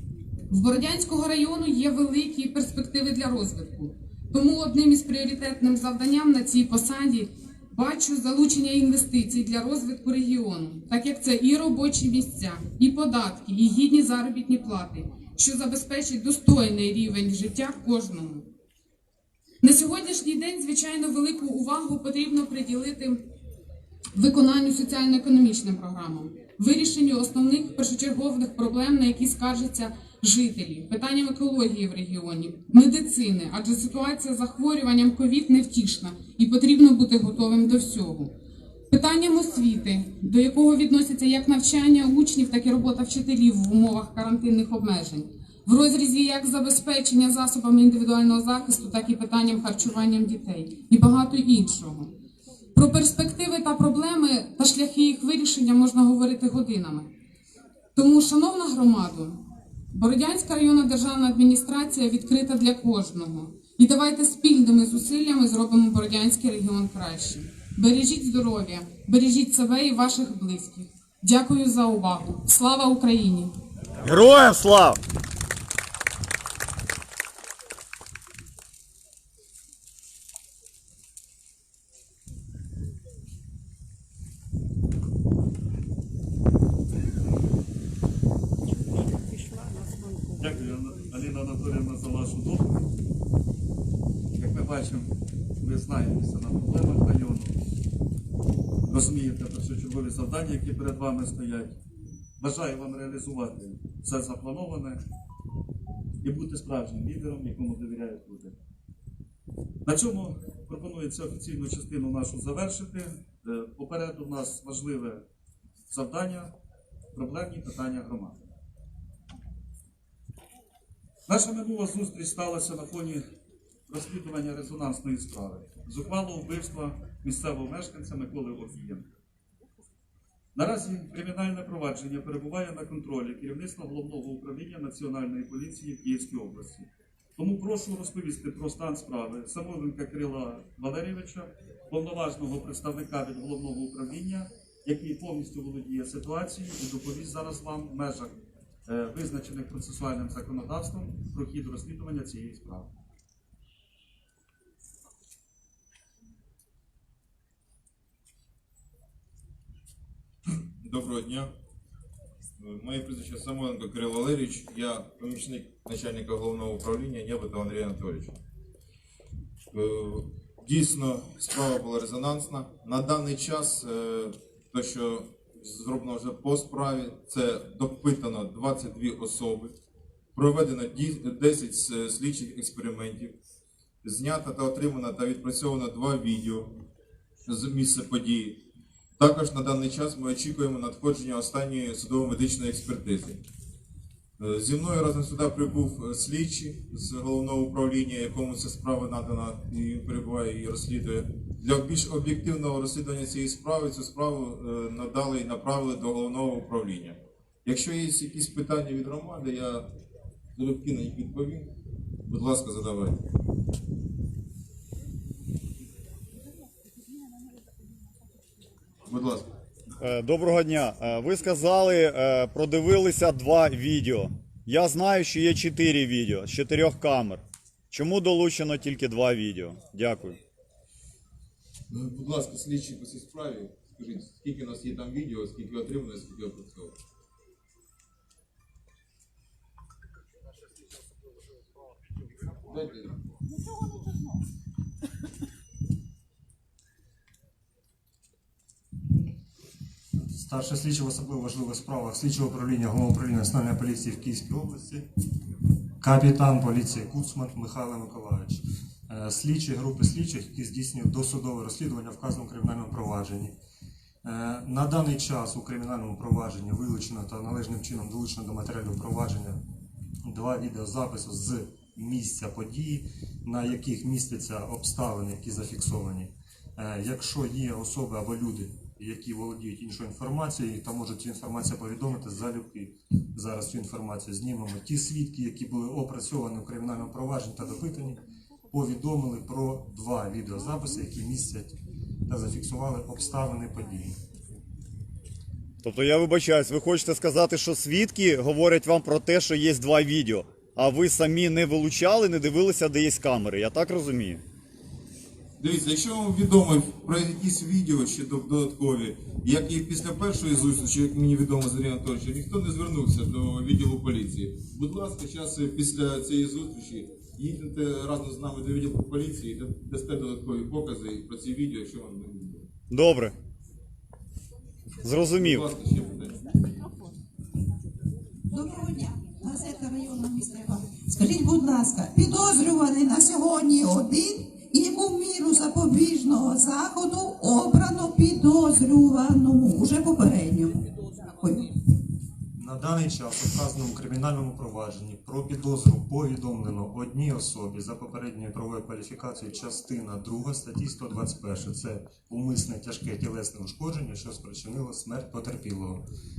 В Бородянського району є великі перспективи для розвитку. Тому одним із пріоритетним завданням на цій посаді бачу залучення інвестицій для розвитку регіону, так як це і робочі місця, і податки, і гідні заробітні плати, що забезпечить достойний рівень життя кожному. На сьогоднішній день, звичайно, велику увагу потрібно приділити виконанню соціально-економічним програмам, вирішенню основних першочергових проблем, на які скаржаться жителі, питанням екології в регіоні, медицини, адже ситуація з захворюванням ковід невтішна і потрібно бути готовим до всього. Питанням освіти, до якого відносяться як навчання учнів, так і робота вчителів в умовах карантинних обмежень, в розрізі як забезпечення засобами індивідуального захисту, так і питанням харчуванням дітей і багато іншого. Про перспективи та проблеми та шляхи їх вирішення можна говорити годинами. Тому, шановна громада, Бородянська районна державна адміністрація відкрита для кожного. І давайте спільними зусиллями зробимо Бородянський регіон кращим. Бережіть здоров'я, бережіть себе і ваших близьких. Дякую за увагу. Слава Україні! Героям слава! Дякую, Ана- Аліна Анатоліївна, за вашу доповідь. Як ми бачимо, ви знаєтеся на проблемах району, розумієте першочергові завдання, які перед вами стоять. Бажаю вам реалізувати все заплановане і бути справжнім лідером, якому довіряють люди. На цьому пропонується офіційну частину нашу завершити. Попереду у нас важливе завдання, проблемні питання громади. Наша минула зустріч сталася на фоні розслідування резонансної справи зухвалого вбивства місцевого мешканця Миколи Огієнка. Наразі кримінальне провадження перебуває на контролі керівництва головного управління Національної поліції в Київській області. Тому прошу розповісти про стан справи Самойленка Крила Валерійовича, повноважного представника від головного управління, який повністю володіє ситуацією і доповість зараз вам в межах е, визначених процесуальним законодавством про хід розслідування цієї справи. Доброго дня. Моє прізвище Самойленко Кирил Валерійович, я помічник начальника головного управління Нєбета Андрій Анатолійович. Е, Дійсно, справа була резонансна. На даний час, е, те, що зроблено вже по справі, це допитано 22 особи, проведено 10 слідчих експериментів, знято та отримано та відпрацьовано два відео з місця події. Також на даний час ми очікуємо надходження останньої судово-медичної експертизи. Е, Зі мною разом сюди прибув е, слідчий з головного управління, якому ця справа надана, і перебуває і розслідує. Для більш об'єктивного розслідування цієї справи цю справу е, надали і направили до головного управління. Якщо є якісь питання від громади, я залюбки на них відповім. Будь ласка, задавайте. Будь ласка. Е, Доброго дня. Е, Ви сказали, е, продивилися два відео. Я знаю, що є чотири відео з чотирьох камер. Чому долучено тільки два відео? Дякую. Ну, Будь ласка, слідчі по цій справі, скажіть, скільки у нас є там відео, скільки отримано, скільки опрацьовано? Дайте. Старший слідчий в особливо важливих справах слідчого управління головного управління Національної поліції в Київській області, капітан поліції Куцман Михайло Миколаївич, Е, слідчі групи слідчих, які здійснюють досудове розслідування вказаному кримінальному провадженні. Е, На даний час у кримінальному провадженні вилучено та належним чином долучено до матеріалів провадження два відеозаписи з місця події, на яких містяться обставини, які зафіксовані. Е, Якщо є особи або люди, які володіють іншою інформацією, то можуть цю інформацію повідомити залюбки. Зараз цю інформацію знімемо. Ті свідки, які були опрацьовані у кримінальному провадженні та допитані, повідомили про два відеозаписи, які містять та зафіксували обставини події. Тобто я вибачаюсь, ви хочете сказати, що свідки говорять вам про те, що є два відео, а ви самі не вилучали, не дивилися, де є камери. Я так розумію. Дивіться, якщо вам відомо про якісь відео ще до- додаткові, як і після першої зустрічі, як мені відомо з Андрієм Анатолійовичем, ніхто не звернувся до відділу поліції. Будь ласка, зараз після цієї зустрічі їдете разом з нами до відділу поліції, і дасте додаткові покази про ці відео, якщо вам не відомо. Добре. Будь Зрозумів. ласка, ще питання. Доброго дня, газета районного міста. Скажіть, будь ласка, підозрюваний на сьогодні один, і яку міру запобіжного заходу обрано підозрюваному уже попередньо. Дякую. На даний час у вказаному кримінальному провадженні про підозру повідомлено одній особі за попередньою правовою кваліфікацією частина 2 статті 121. Це умисне тяжке тілесне ушкодження, що спричинило смерть потерпілого.